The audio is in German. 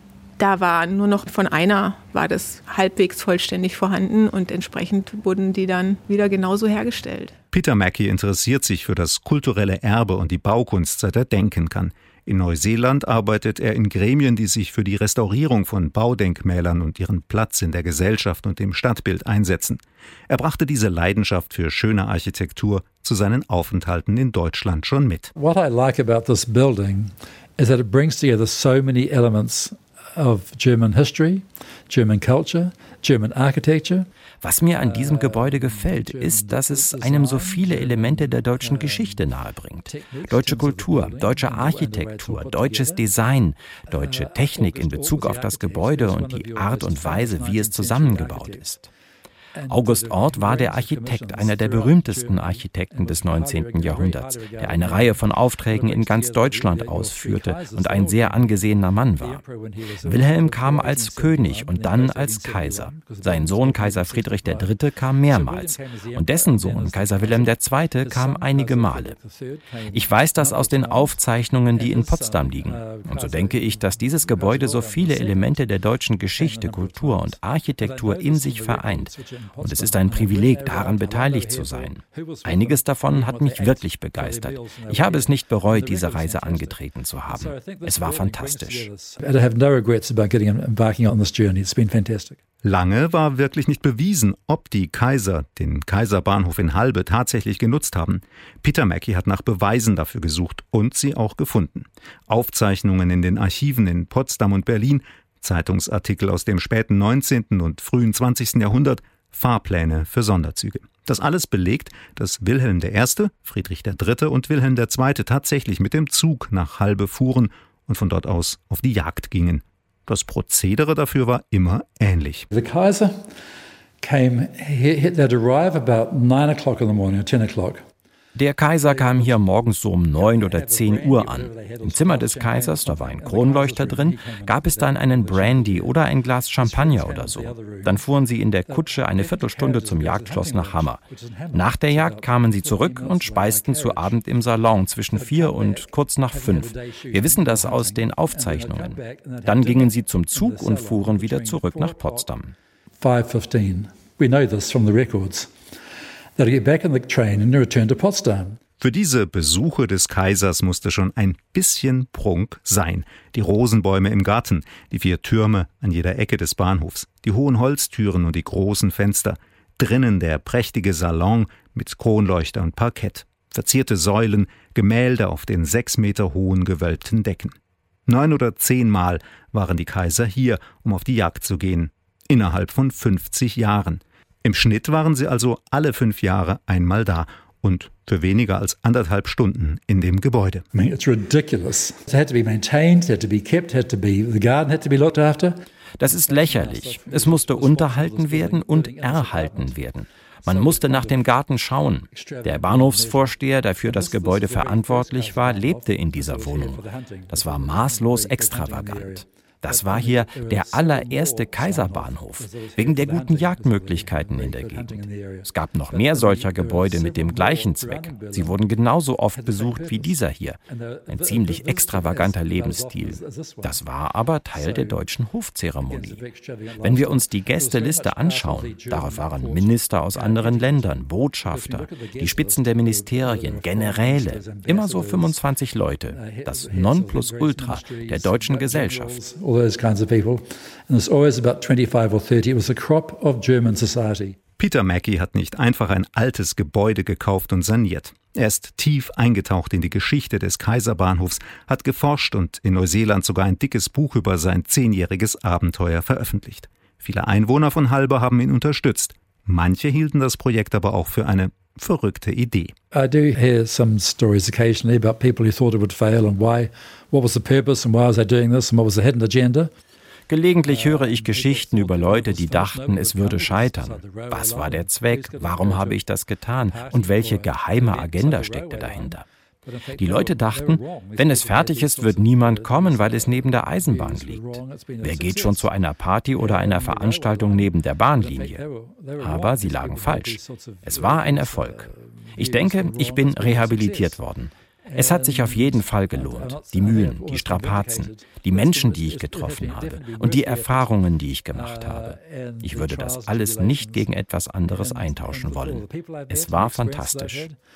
da war nur noch von einer war das halbwegs vollständig vorhanden und entsprechend wurden die dann wieder genauso hergestellt. Peter Mackey interessiert sich für das kulturelle Erbe und die Baukunst, seit er denken kann. In Neuseeland arbeitet er in Gremien, die sich für die Restaurierung von Baudenkmälern und ihren Platz in der Gesellschaft und dem Stadtbild einsetzen. Er brachte diese Leidenschaft für schöne Architektur zu seinen Aufenthalten in Deutschland schon mit. What I like about this building is that it brings together so many elements of German history, German culture, German architecture. Was mir an diesem Gebäude gefällt, ist, dass es einem so viele Elemente der deutschen Geschichte nahebringt. Deutsche Kultur, deutsche Architektur, deutsches Design, deutsche Technik in Bezug auf das Gebäude und die Art und Weise, wie es zusammengebaut ist. August Ort war der Architekt, einer der berühmtesten Architekten des 19. Jahrhunderts, der eine Reihe von Aufträgen in ganz Deutschland ausführte und ein sehr angesehener Mann war. Wilhelm kam als König und dann als Kaiser. Sein Sohn Kaiser Friedrich III. kam mehrmals und dessen Sohn Kaiser Wilhelm II. kam einige Male. Ich weiß das aus den Aufzeichnungen, die in Potsdam liegen. Und so denke ich, dass dieses Gebäude so viele Elemente der deutschen Geschichte, Kultur und Architektur in sich vereint und es ist ein Privileg, daran beteiligt zu sein. Einiges davon hat mich wirklich begeistert. Ich habe es nicht bereut, diese Reise angetreten zu haben. Es war fantastisch. Lange war wirklich nicht bewiesen, ob die Kaiser den Kaiserbahnhof in Halbe tatsächlich genutzt haben. Peter Mackey hat nach Beweisen dafür gesucht und sie auch gefunden. Aufzeichnungen in den Archiven in Potsdam und Berlin, Zeitungsartikel aus dem späten 19. und frühen 20. Jahrhundert, Fahrpläne für Sonderzüge. Das alles belegt, dass Wilhelm I., Friedrich III. und Wilhelm II. tatsächlich mit dem Zug nach Halbe fuhren und von dort aus auf die Jagd gingen. Das Prozedere dafür war immer ähnlich. The Kaiser came, he, they'd arrive about 9 o'clock in the morning or 10 o'clock. Der Kaiser kam hier morgens so um neun oder zehn Uhr an. Im Zimmer des Kaisers, da war ein Kronleuchter drin, gab es dann einen Brandy oder ein Glas Champagner oder so. Dann fuhren sie in der Kutsche eine Viertelstunde zum Jagdschloss nach Hammer. Nach der Jagd kamen sie zurück und speisten zu Abend im Salon zwischen vier und kurz nach fünf. Wir wissen das aus den Aufzeichnungen. Dann gingen sie zum Zug und fuhren wieder zurück nach Potsdam. 5.15. We know this from the records. Für diese Besuche des Kaisers musste schon ein bisschen Prunk sein. Die Rosenbäume im Garten, die vier Türme an jeder Ecke des Bahnhofs, die hohen Holztüren und die großen Fenster, drinnen der prächtige Salon mit Kronleuchter und Parkett, verzierte Säulen, Gemälde auf den sechs Meter hohen gewölbten Decken. Neun oder zehnmal waren die Kaiser hier, um auf die Jagd zu gehen. Innerhalb von 50 Jahren. Im Schnitt waren sie also alle fünf Jahre einmal da und für weniger als anderthalb Stunden in dem Gebäude. I mean, it's ridiculous. It had to be maintained, had to be kept, had to be the garden had to be looked after. Das ist lächerlich. Es musste unterhalten werden und erhalten werden. Man musste nach dem Garten schauen. Der Bahnhofsvorsteher, der für das Gebäude verantwortlich war, lebte in dieser Wohnung. Das war maßlos extravagant. Das war hier der allererste Kaiserbahnhof, wegen der guten Jagdmöglichkeiten in der Gegend. Es gab noch mehr solcher Gebäude mit dem gleichen Zweck. Sie wurden genauso oft besucht wie dieser hier. Ein ziemlich extravaganter Lebensstil. Das war aber Teil der deutschen Hofzeremonie. Wenn wir uns die Gästeliste anschauen, darauf waren Minister aus anderen Ländern, Botschafter, die Spitzen der Ministerien, Generäle, immer so 25 Leute. Das Nonplusultra der deutschen Gesellschaft those kinds of people. And there's always about 25 or 30. It was the crop of German society. Peter Mackey hat nicht einfach ein altes Gebäude gekauft und saniert. Er ist tief eingetaucht in die Geschichte des Kaiserbahnhofs, hat geforscht und in Neuseeland sogar ein dickes Buch über sein zehnjähriges Abenteuer veröffentlicht. Viele Einwohner von Halber haben ihn unterstützt. Manche hielten das Projekt aber auch für eine verrückte Idee. I do hear some stories occasionally about people who thought it would fail and why, what was the purpose and why was I doing this and what was the hidden agenda. Gelegentlich höre ich Geschichten über Leute, die dachten, es würde scheitern. Was war der Zweck? Warum habe ich das getan? Und welche geheime Agenda steckte dahinter? Die Leute dachten, wenn es fertig ist, wird niemand kommen, weil es neben der Eisenbahn liegt. Wer geht schon zu einer Party oder einer Veranstaltung neben der Bahnlinie? Aber sie lagen falsch. Es war ein Erfolg. Ich denke, ich bin rehabilitiert worden. Es hat sich auf jeden Fall gelohnt. Die Mühen, die Strapazen, die Menschen, die ich getroffen habe und die Erfahrungen, die ich gemacht habe. Ich würde das alles nicht gegen etwas anderes eintauschen wollen. Es war fantastisch.